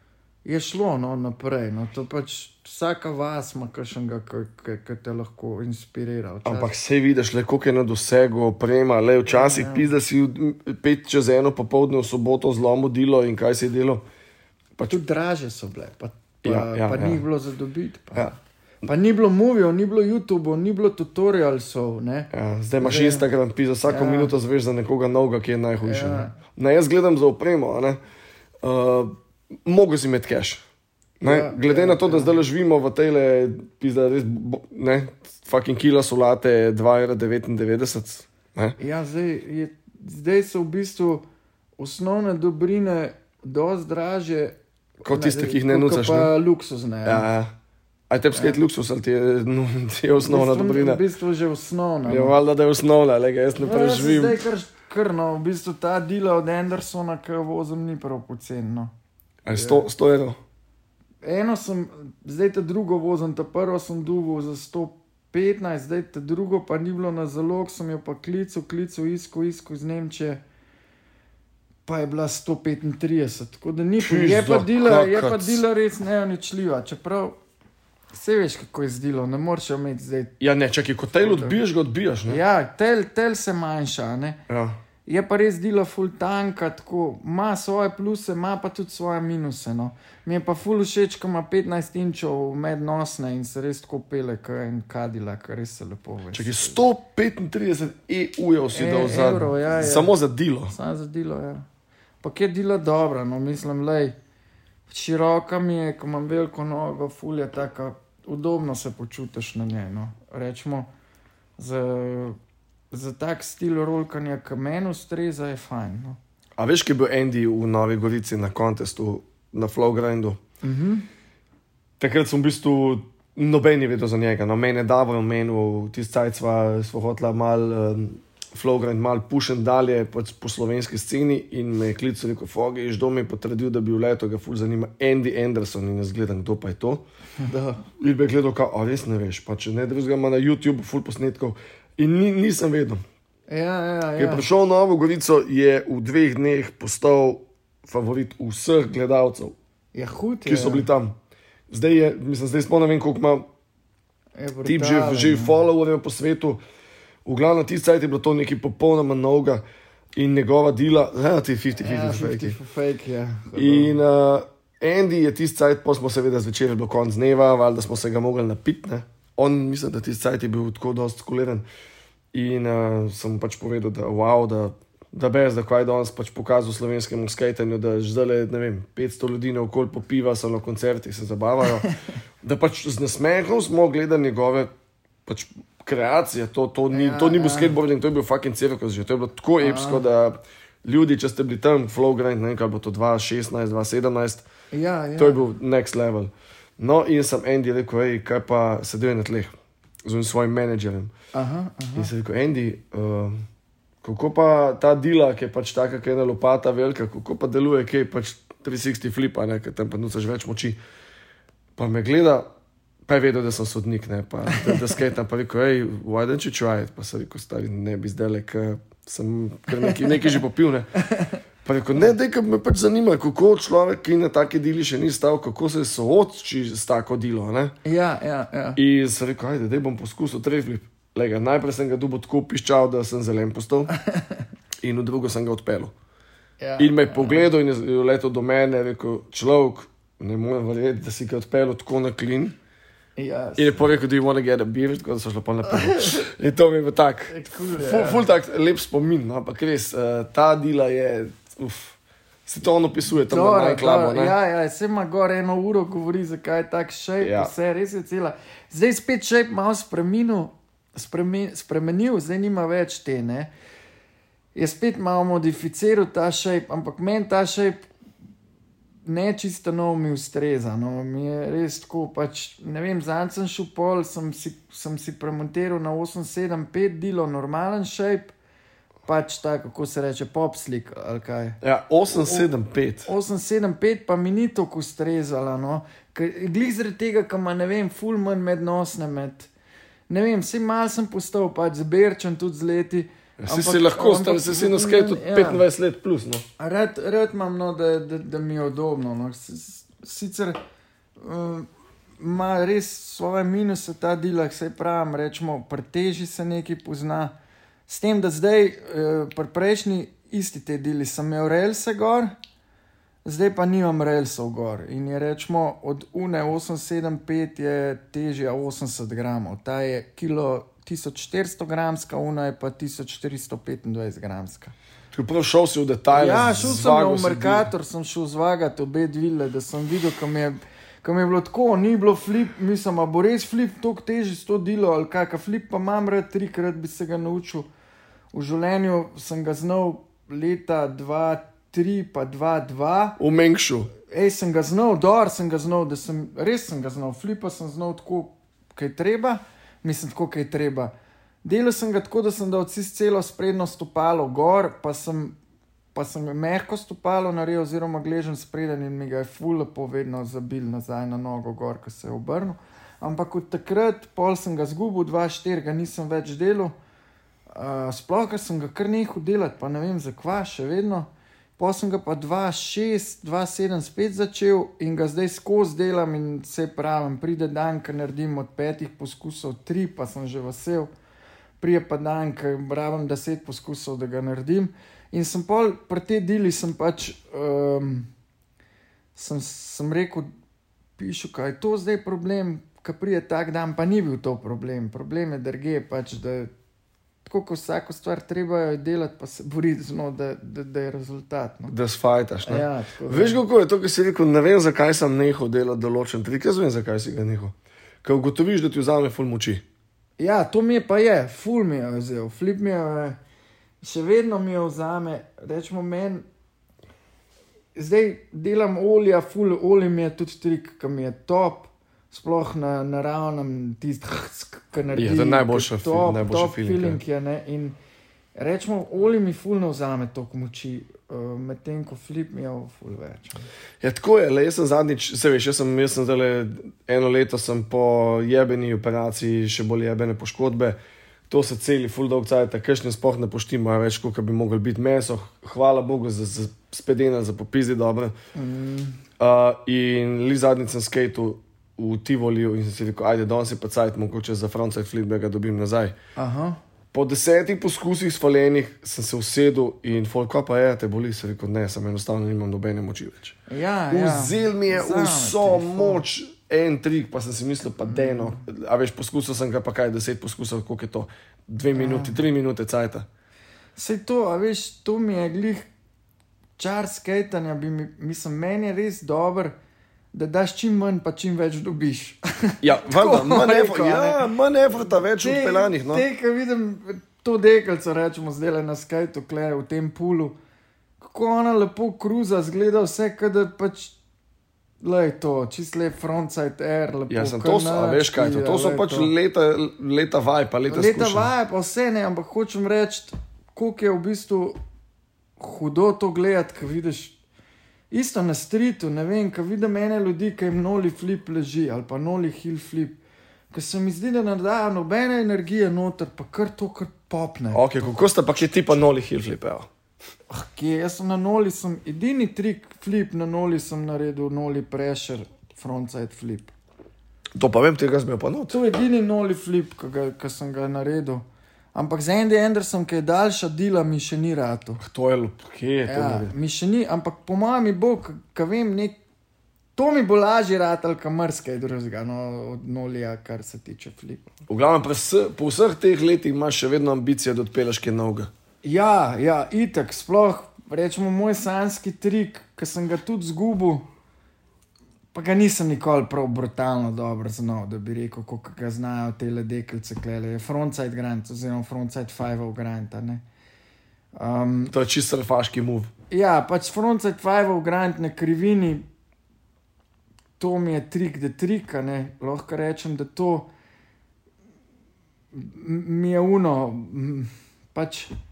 je šlo no, naprej. No, to pač vsaka vas ima kakšnega, ki te lahko inspirira. včasih. Ampak vse vidiš, le koliko je na dosegu oprema, le včasih Ja, ja. pizda si pet čez eno popoldne v soboto zlomil delo in kaj si delal. Pa tudi draže so bile, pa, pa, Ja, ja, pa ja. ni bilo za dobiti. Pa, Ja. pa ni bilo movijev, ni bilo YouTube, ni bilo tutorialsov. Ne? Ja, zdaj imaš Zdaj- Instagram, pisa vsako ja. Minuto zveš za nekoga novega, ki je najhujši. Ja. Ja. Ne, jaz gledam za opremo, a ne. Uh, Mogo si imeti cache. Ne, ja, Ja, glede ja, ja, na to, da ja. zdaj živimo v tej le, pizda, res, bo- ne, fucking kila solate 2,99. Ne? Ja, zdaj, je, zdaj so v bistvu osnovne dobrine dosti draže. Kot tiste, ki jih ne nucaš, Pa luksuzne. Ja, ja. Aj te skate ja. luksus, ali ti je, no, ti je osnovna v bistvu, dobrina. V bistvu že osnovna. Je no. valjda, da je osnovna, le jaz ne Ja, jaz sem preživim. Zdaj kar, kar no, v bistvu ta dela od Andersona, ki jo vozim, ni prav pocen. No. Aj 100, 100 evrov. Eno sem, zdaj te drugo vozim, ta prvo sem dugo za 115, zdaj te drugo pa ni bilo na zalog, sem jo pa klical, klical, isko, isko iz Nemčije, pa je bila 135. Tako da ni, Pizdo, je pa dila, je pa dila res neoničljiva, čeprav vse veš, kako je zdelo, ne moreš imeti zdaj. Ja, ne, čakaj, ko te odbiješ, ga odbiješ. Ne? Ja, tel, tel se manjša, ne. Ja. Je pa res delo full tanka, tako ima svoje pluse, ima pa tudi svoje minuse. No. Mi je pa full všeč, ko ima 15 inčov mednosne in se res tako pele, kot en kadila, kar res se lepo ve. Čakaj, 135 EU-jev si E, dal za, evrov, ja, ja. samo za delo. Sam za delo, ja. Pa kje dela dobro, no mislim, lej. Široka mi je, ko imam veliko nogo, full je tako, udobno se počutiš na njej. No. Rečemo, za, za tak stil rolkanja, ki meni ustreza, je fajn. No. A veš, ki je bil Andy v Novi Gorici na kontestu, na Flowgrindu? Mhm. Takrat sem v bistvu noben je vedel za njega. No, mene Davor omenil, tisti cajt sva, sva hotla mal. Um, Flowgrind mal pušen dalje pač po slovenski sceni in me je klical, rekel, Fogi, iš dom je potrdil, da bi v leto ga ful zanima Andy Anderson in jaz gledam, kdo pa je to. Da. In bi gledal, kao, a res ne veš, pa če ne drugega ima na YouTube ful posnetkov. In ni, nisem vedel. Ja, ja, Ker je ja. prišel v Novo Gorico, je v dveh dneh postal favorit vseh gledalcev, Je hud, ki so bili tam. Zdaj je, mislim, zdaj spomnim, ne vem, koliko ima je tip že, že no. followerjev po svetu. V glavnem, tisti cajt je bilo to nekaj popolnoma novega in njegova dela, ja, ti 50-50 Ja, fake. 50 for fake, ja. In uh, Andy je tisti cajt, pa smo seveda zvečer bil konc dneva, valjda smo se ga mogli napiti. On, mislim, da tisti cajt je bil tako dosti skuliran. In uh, sem pač povedal, da wow, da, da brez, da kaj danes pač pokazal slovenskemu skatenju, da že zdaj, ne vem, 500 ljudi naokoli popiva, so na koncertih, se zabavajo. da pač z nasmehom smo gledali njegove pač, kreacije, to, to, ni, Ja, to ni bil ja. skateboarding, to je bil fucking cirkus, že to je bilo tako epsko, da ljudi, če ste bili tam, Flowgrind, ne vem, kaj bo to 2016, 2017. Ja, ja. To je bil next level. No, in sem Andy rekel, hej, kaj pa sedel na tleh z svojim menedžerjem. Aha, aha. In sem rekel, Andy, uh, kako pa ta dela, ki je pač taka, ki je ena lopata velika, kako pa deluje, ki je pač 360 flipa, ker tam pa nucaš več moči. Pa me gleda, pa je vedel, da sem sodnik, ne, pa da, da skatam, pa rekel, hej, why don't you try it? Pa sem rekel, stari, ne bi zdaj le, ker sem kar nekaj, nekaj že popil. Ne. Rekel, ne, da me pač zanima, kako človek, ki na taki deli še ni stal, kako se sooči s tako delo. ne. Ja, ja, ja. In sem rekel, ajde, da bom poskusil treflip. Lega, najprej sem ga dubo tako piščal, da sem zelen postal, in v drugo sem ga odpeljal. ja. In me je pogledal in je letel do mene rekel, človek, ne morem verjeti, da si ga odpeljal tako na klin. Ja, In je povedal, da je want to get a beer, tako da so šlo pa naprej. In to mi je bilo tako. Cool, Ful, ja. ful tak lep spomin, no, ampak res, uh, ta dela je, uf, se to on opisuje, tam Dobro, na najklabo. dobro, Ja, ja, se ima gor eno uro, govori, zakaj je tak šejp, Ja. vse res je cela. Zdaj spet šejp malo spremenil, spreme, spremenil, zdaj nima več te. Ne? Je spet malo modificiral ta šejp, ampak meni ta šejp ne čisto nov mi ustreza. No. Mi je res tako, pač, ne vem, zanj sem šel pol, sem si, sem si premontiral na 875 delo, normalen šejp, pač tako, kako se reče, pop slik ali kaj. Ja, 875. 875 pa mi ni tako ustrezala. No? Glih zaradi tega, ker ima, ne vem, full manj mednosne med. Ne vem, vsi mal sem postal, pač zberčen tudi z leti. Si si lahko, star, si si na skate ja. 25 let plus. No. Rad, rad imam, no, da, da, da mi je udobno. No. Sicer uh, ima res svoje minuse ta dilak, se pravim, rečemo, preteži se nekaj pozna. S tem, da zdaj, uh, pri prejšnji isti te dili, sem imel relse gor, zdaj pa nimam relsov gor. In je rečemo, od UNE 875 je težja 80 gramov, ta je kilo 1400 gramska, UNE je pa 1425 gramska. Tako prav šel si v detajle. Ja, šel sem si Merkator, sem šel zvagati obe dvile, da sem videl, kam je, kam je bilo tako, ni bilo flip, mislim, a bo res flip tako težji s to delo ali kaj, ka flip pa imam rad, trikrat bi se ga naučil. V življenju sem ga znal leta 2-3 pa 2-2. V Mengšu. Ej, sem ga znal, dor sem ga znal, da sem res sem ga znal, flipa sem znal tako, kaj je treba, mislim, tako, kaj je treba. Delal sem ga tako, da sem dal čisto celo sprednjo stopalo gor, pa sem, pa sem mehko stopalo naredil, oziroma gležen spreden in mi ga je fulno povedno zabil nazaj na nogo gor, ko se je obrnil. Ampak od takrat, pol sem ga zgubil, 2-4 ga nisem več delal. Sploh, ker sem ga kar nehal delati, pa ne vem zakaj, še vedno. Pa sem ga pa 2-6, 2-7 spet začel in ga zdaj skozi delam in se pravim, pride dan, ki naredim od petih poskusov tri, pa sem že vesel. Prije pa dan, ki rabim deset poskusov, da ga naredim. In sem pol pri tej deli sem pač, um, sem, sem rekel, pišu, kaj je to zdaj problem, ki prije tak dan, pa ni bil to problem. Problem je drge, pač, da tako kot vsako stvar treba jo delati, pa se boriti z njo, da, da, da je rezultat. No. Da sfajtaš. ne. Ja, Veš, kako je to, kar si rekel, ne vem, zakaj sem nehal delati določen trik. Jaz vem, zakaj si ga nehal. Ker ugotoviš, da ti vzame ful moči. Ja, to mi je pa je, ful mi je vzel, flip mi je, še vedno mi je vzame, rečemo meni. Zdaj delam olja, ful olje mi je tudi trik, ki mi je top, sploh na naravnem, tisti, ki naredi. Ja, to je najboljši feeling, ja. feeling je. Ne? In rečemo, olje mi ful ne vzame toliko moči, uh, medtem ko flip mi je ful več. Ja, tako je, le jaz sem zadnjič, se veš, jaz sem, jaz sem zdaj eno leto sem po jebeni operaciji, še bolj jebene poškodbe. To se celi, full dog cajt, kakšne sploh ne poštima več, kot bi mogli biti meso. Hvala Bogu za, za spedena, za popizdi dobro. Mm, Uh, in li zadnjič sem skate v Tivoliju in sem si rekel, ajde, danes je pa cajt, mogoče za frontside flip, da ga dobim nazaj. aha. Po desetih poskusih spaljenih sem se usedel in folk, pa je, te boli, se rekel, ne, sem enostavno nimam nobene moči več. Ja, ja. Vzel mi je Vzame vso ful. moč, en trik, pa sem si mislil, pa deno. A veš, poskusil sem ga pa kaj, deset poskusov, koliko je to, dve minuti, tri minute cajta. Vse to, a veš, to mi je glih čar skajtanja, bi mi, mislim, meni je res dober, da daš čim manj, pa čim več dobiš. Ja, Tako manj rekel, ja, manj efort, več odpeljanih. No. Te, ki vidim to dekelco, rečemo, zdaj le na skajtu, klej v tem pulu, kako ona lepo kruza, zgleda vse, kada pač. Lej to, čist lep frontside air, lepo. Ja, sem to, a veš kaj, to, to so pač to. leta, leta vaj, pa leta, Leta izkušenj. vaje, pa vse ne, ampak hočem reči, koliko je v bistvu hudo to gledati, ko vidiš. Isto na stritu, ne vem, ko vidim ene ljudi, ki jim noli flip leži ali pa noli hill flip, ki se mi zdi, da ne dajo nobene energije noter, pa kar to, kar popne. Ok, kako sta pa kje tipa noli hill flipejo? Ah, Kje, jaz sem na noli, sem edini trik flip na noli sem naredil, noli pressure, frontside flip. To pa vem, tega zmejo pa not. To je edini noli flip, ki sem ga naredil. Ampak za Andy Anderson, ki je daljša dela, mi še ni rado. To je lup, kje je to? Ja, mi še ni, ampak po mojem mi bo, ki vem, nek, to mi bo lažje rado, kot mrske drugega, no, od nolija, kar se tiče flipa. V glavnem, po vseh teh letih imaš še vedno ambicije, da odpeleš kaj novega. Ja, ja, itek, sploh rečemo moj sanski trik, ki sem ga tudi zgubil, pa ga nisem nikoli prav brutalno dobro znal, da bi rekel, kako ga znajo te ledeklice, klele, frontside grant, oziroma frontside five of grant. Um, To je čisto surfaški move. ja, pač frontside five of grant na krivini, to mi je trik, da trika, ne, lahko rečem, da to mi je uno, pač.